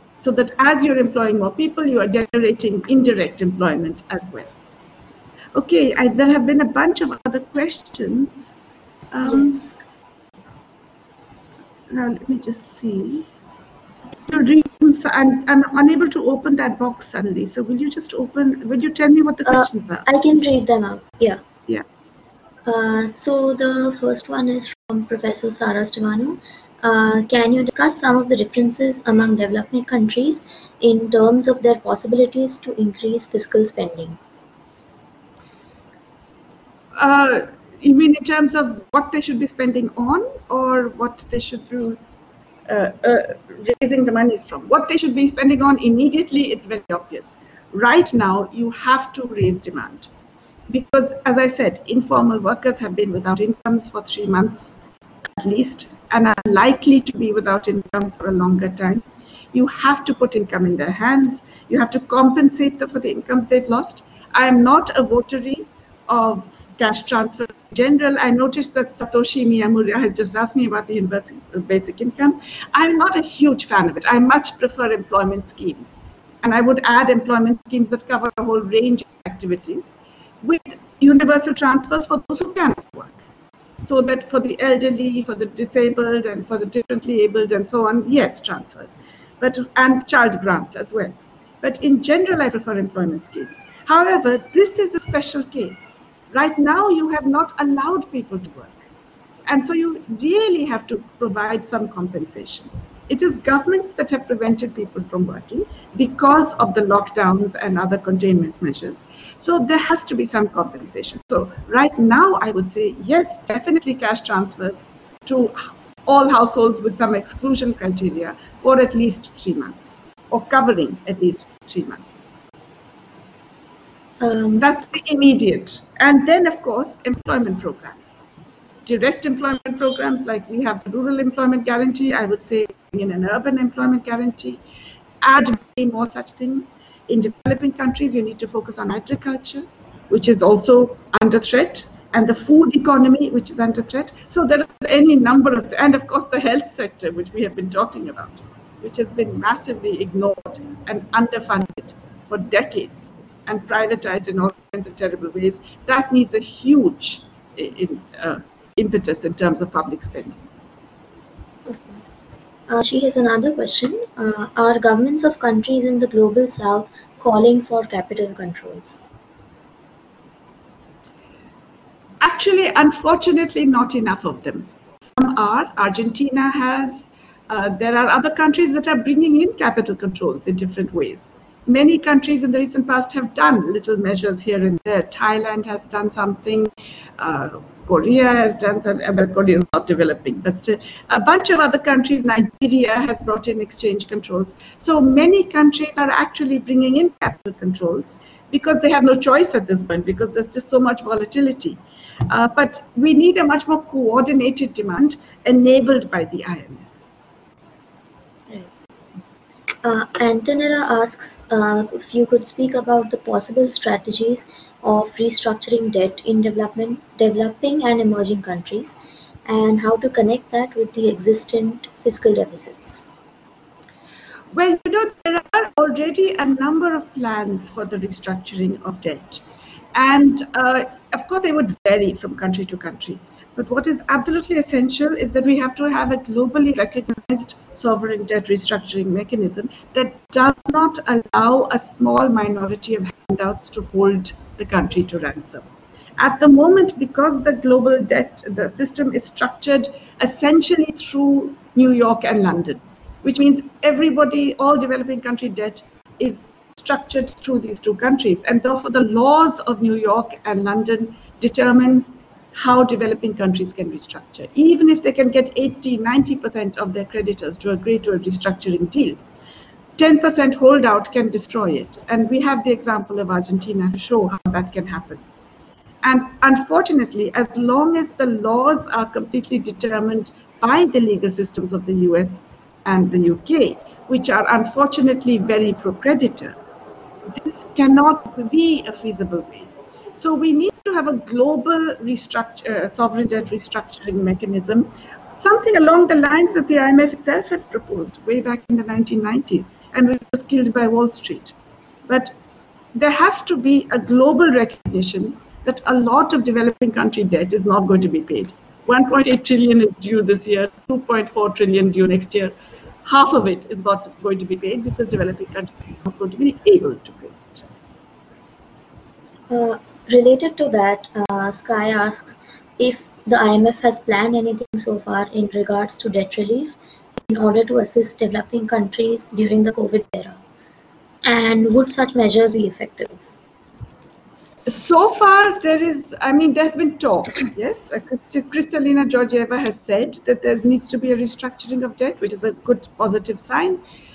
So that as you're employing more people, you are generating indirect employment as well. Okay, I, there have been a bunch of other questions. Um. Now let me just see. To read, so I'm, I'm unable to open that box suddenly. So will you just open? Will you tell me what the Uh, questions are? I can read them out. Yeah. Yeah. Uh, so the first one is from Professor Sara Stevano. Uh, can you discuss some of the differences among developing countries in terms of their possibilities to increase fiscal spending? Uh, you mean in terms of what they should be spending on, or what they should do? Uh, uh, raising the monies from. What they should be spending on immediately, it's very obvious. Right now, you have to raise demand. Because, as I said, informal workers have been without incomes for three months at least, and are likely to be without income for a longer time. You have to put income in their hands. You have to compensate them for the incomes they've lost. I am not a votary of cash transfer in general. I noticed that Satoshi Miyamura has just asked me about the universal uh, basic income. I'm not a huge fan of it. I much prefer employment schemes. And I would add employment schemes that cover a whole range of activities with universal transfers for those who cannot work. So that for the elderly, for the disabled, and for the differently abled, and so on, yes, transfers. But and child grants as well. But in general, I prefer employment schemes. However, this is a special case. Right now, you have not allowed people to work. And so you really have to provide some compensation. It is governments that have prevented people from working because of the lockdowns and other containment measures. So there has to be some compensation. So right now, I would say yes, definitely cash transfers to all households with some exclusion criteria for at least three months or covering at least three months. Um, That's the immediate. And then, of course, employment programs. Direct employment programs like we have the rural employment guarantee, I would say in an urban employment guarantee. Add many more such things. In developing countries, you need to focus on agriculture, which is also under threat, and the food economy, which is under threat. So there is any number of, and of course the health sector, which we have been talking about, which has been massively ignored and underfunded for decades and privatized in all kinds of terrible ways. That needs a huge in, uh, impetus in terms of public spending. uh, she has another question. Uh, are governments of countries in the global south calling for capital controls? Actually, unfortunately, not enough of them. Some are. Argentina has. Uh, there are other countries that are bringing in capital controls in different ways. Many countries in the recent past have done little measures here and there. Thailand has done something. Uh, Korea has done something. Well, Korea is not developing, but still, a bunch of other countries. Nigeria has brought in exchange controls. So many countries are actually bringing in capital controls because they have no choice at this point because there's just so much volatility. Uh, but we need a much more coordinated demand enabled by the IMF. Uh, Antonella asks uh, if you could speak about the possible strategies of restructuring debt in development, developing and emerging countries, and how to connect that with the existent fiscal deficits. Well, you know, there are already a number of plans for the restructuring of debt. And uh, of course, they would vary from country to country. But what is absolutely essential is that we have to have a globally recognized sovereign debt restructuring mechanism that does not allow a small minority of holdouts to hold the country to ransom. At the moment, because the global debt, the system is structured essentially through New York and London, which means everybody, all developing country debt is structured through these two countries. And therefore, the laws of New York and London determine how developing countries can restructure. Even if they can get 80, 90% of their creditors to agree to a restructuring deal, 10% holdout can destroy it. And we have the example of Argentina to show how that can happen. And unfortunately, as long as the laws are completely determined by the legal systems of the US and the UK, which are unfortunately very pro creditor, this cannot be a feasible way. So we need to have a global restructure, uh, sovereign debt restructuring mechanism, something along the lines that the IMF itself had proposed way back in the 1990s, and which was killed by Wall Street. But there has to be a global recognition that a lot of developing country debt is not going to be paid. 1.8 trillion is due this year, 2.4 trillion due next year. Half of it is not going to be paid because developing countries are not going to be able to pay it. Uh, related to that, uh, Sky asks if the IMF has planned anything so far in regards to debt relief in order to assist developing countries during the COVID era. And would such measures be effective? so far there is i mean there's been talk yes uh, kristalina georgieva has said that there needs to be a restructuring of debt which is a good positive sign